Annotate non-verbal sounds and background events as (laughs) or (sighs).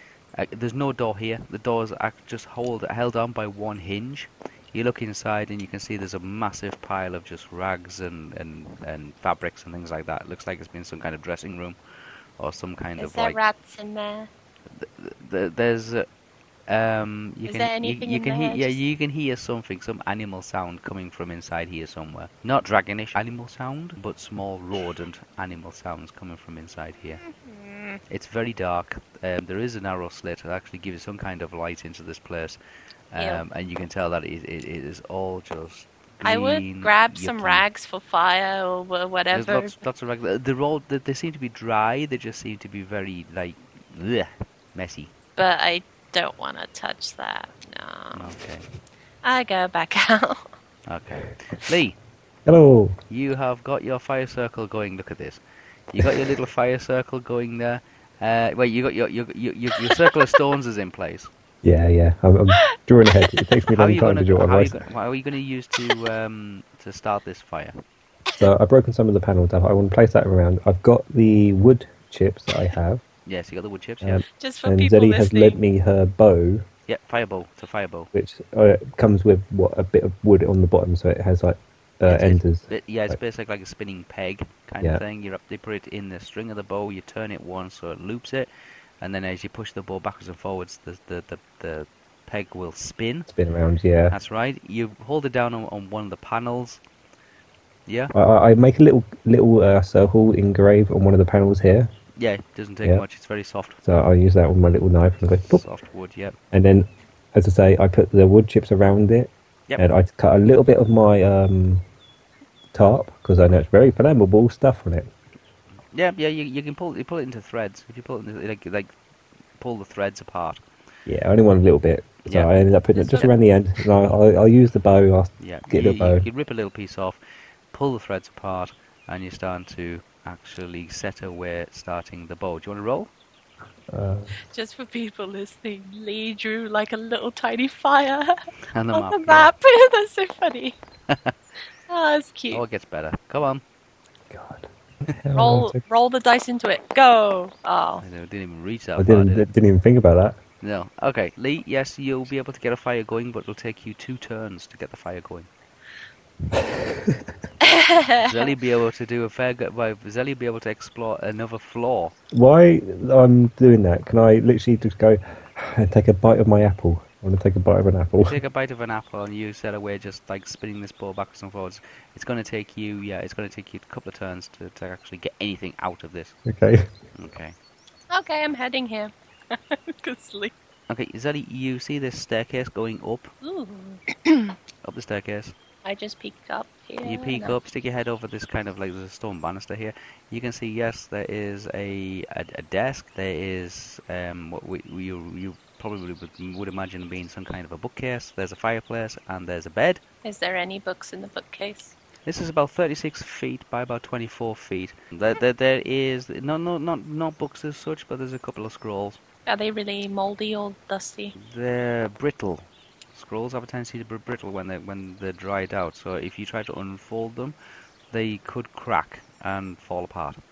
Uh, there's no door here. The doors are act- just hold held on by one hinge. You look inside and you can see there's a massive pile of just rags and, and, and fabrics and things like that. Looks like it's been some kind of dressing room or some kind Is of there like rats in there? th- there's uh, um you Is can there you- anything you, in can hear there? yeah Just- you can hear something some animal sound coming from inside here somewhere not dragonish animal sound but small rodent animal sounds coming from inside here Mm, it's very dark um, there is an arrow slit that actually gives some kind of light into this place Yeah. um, and you can tell that it, it, it is all just I green, would grab some yucky. rags for fire or wha- There's whatever. lots, lots of rags. They're all, they, they seem to be dry. They just seem to be very like, bleh, messy. But I don't want to touch that. No. Okay. I go back (laughs) out. Okay. Lee, Hello! you have got your fire circle going. Look at this. You got your little fire circle going there. Uh, wait, you got your your, your, your, your circle of stones is in place. Yeah, yeah, I'm, I'm drawing ahead. It takes me a How are long you time gonna to draw how are you, otherwise. go- what are you gonna use to um to start this fire? So I've broken some of the panels up. I want to place that around. I've got the wood chips that I have, Yes, you got the wood chips. (laughs) Yeah. um, Just for and people Zeddy has listening. lent me her bow, Yep. Fireball. It's a fireball. which uh, comes with what a bit of wood on the bottom, so it has like uh, It's- it's enders. bit- yeah, it's Like- basically like a spinning peg kind Yeah. of thing. You they put it in the string of the bow. You turn it once, so it loops it, and then as you push the ball backwards and forwards, the the the, the peg will spin. Spin around, yeah. That's right. You hold it down on, on one of the panels. Yeah, I- I, I make a little little uh, circle engraved on one of the panels here, yeah. It doesn't take Yeah. much. It's very soft, so I use that with my little knife and go, boop. soft wood. Yeah. and then, as I say, I put the wood chips around it, Yep. and I cut a little bit of my um, tarp because I know it's very flammable stuff on it. Yeah, yeah. You, you can pull you pull it into threads. If you pull it into, like like pull the threads apart. Yeah, I only want a little bit, so Yeah. I ended up putting it just That's fine. around the end. And I, I, I'll use the bow. I'll Yeah. get you, the bow. you, you rip a little piece off, pull the threads apart, and you're starting to actually set away starting the bow. Do you want to roll? Uh, Just for people listening, Lee drew like a little tiny fire (laughs) And the on map. the yeah. map. (laughs) That's so (laughs) funny. Ah, it's cute. Oh, it gets better. Come on. (laughs) God. (laughs) roll, roll the dice into it. Go. Oh, I know, didn't even reach that. far, I didn't, did it? didn't even think about that. No. Okay, Lee. Yes, you'll be able to get a fire going, but it'll take you two turns to get the fire going. Zelly be able to do a fair. Go- well, Zelly be able to explore another floor. Why I'm doing that? Can I literally just go (sighs) and take a bite of my apple? I want to take a bite of an apple. (laughs) take a bite of an apple and you set away just like spinning this ball backwards and forwards. It's going to take you, yeah, it's going to take you a couple of turns to, to actually get anything out of this. Okay. Okay. okay, I'm heading here. (laughs) Good sleep. Okay, Zelly, you see this staircase going up, Ooh, up the staircase. I just peeked up here. you peek and I- up, stick your head over this kind of like there's a stone banister here. You can see, yes, there is a a, a desk. There is um what we, we you, you probably would, would imagine being some kind of a bookcase. There's a fireplace and there's a bed. Is there any books in the bookcase? This is about 36 feet by about 24 feet. There, there, there is no, no, not not books as such, but there's a couple of scrolls. Are they really moldy or dusty? They're brittle. Scrolls have a tendency to be brittle when they when they're dried out. So if you try to unfold them, they could crack and fall apart.